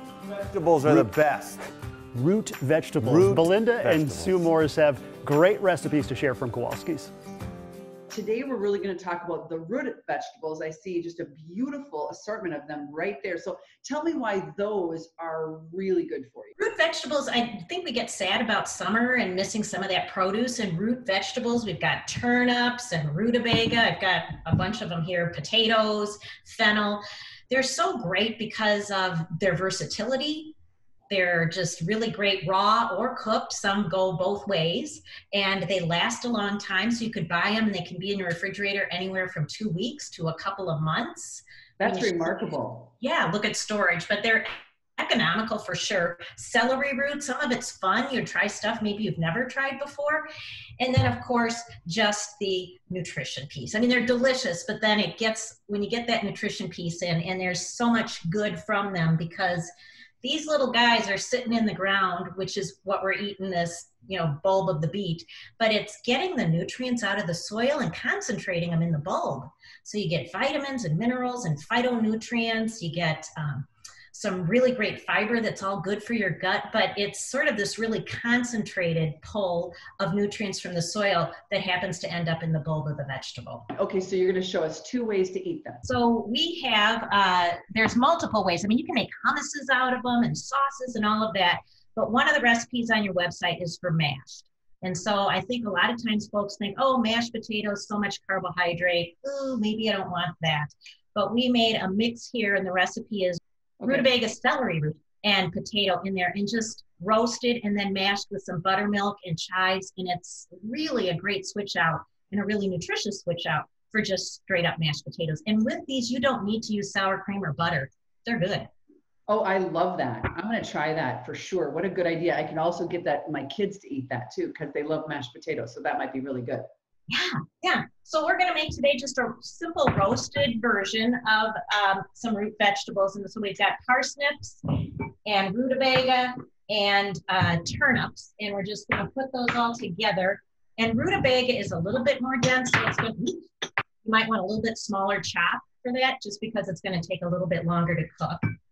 Vegetables are root. the best. Root vegetables. Root Belinda vegetables. and Sue Moores have great recipes to share from Kowalski's. Today we're really going to talk about the root vegetables. I see just a beautiful assortment of them right there. So tell me why those are really good for you. Vegetables, I think we get sad about summer and missing some of that produce and root vegetables. We've got turnips and rutabaga. I've got a bunch of them here, potatoes, fennel. They're so great because of their versatility they're just really great raw or cooked. Some go both ways and they last a long time. So you could buy them and they can be in your refrigerator anywhere from two weeks to a couple of months. That's remarkable. Yeah, look at storage, but they're economical for sure. Celery root, some of it's fun. You try stuff maybe you've never tried before. And then, of course, just the nutrition piece. I mean, they're delicious, but then it gets, when you get that nutrition piece in, and there's so much good from them because these little guys are sitting in the ground, which is what we're eating this, you know, bulb of the beet, but it's getting the nutrients out of the soil and concentrating them in the bulb. So you get vitamins and minerals and phytonutrients, you get um, some really great fiber that's all good for your gut, but it's sort of this really concentrated pull of nutrients from the soil that happens to end up in the bulb of the vegetable. Okay, so you're going to show us two ways to eat them. So we have, uh, there's multiple ways. I mean, you can make hummuses out of them and sauces and all of that, but one of the recipes on your website is for mashed. And so I think a lot of times folks think, oh, mashed potatoes, so much carbohydrate. Ooh, maybe I don't want that. But we made a mix here, and the recipe is okay. rutabaga celery root and potato in there and just roasted and then mashed with some buttermilk and chives. And it's really a great switch out and a really nutritious switch out for just straight up mashed potatoes. And with these, you don't need to use sour cream or butter. They're good. Oh, I love that. I'm going to try that for sure. What a good idea. I can also get that my kids to eat that too because they love mashed potatoes. So that might be really good. Yeah, yeah. So we're going to make today just a simple roasted version of um, some root vegetables. And so we've got parsnips and rutabaga and uh, turnips. And we're just going to put those all together. And rutabaga is a little bit more dense. So it's going to, you might want a little bit smaller chop for that just because it's going to take a little bit longer to cook.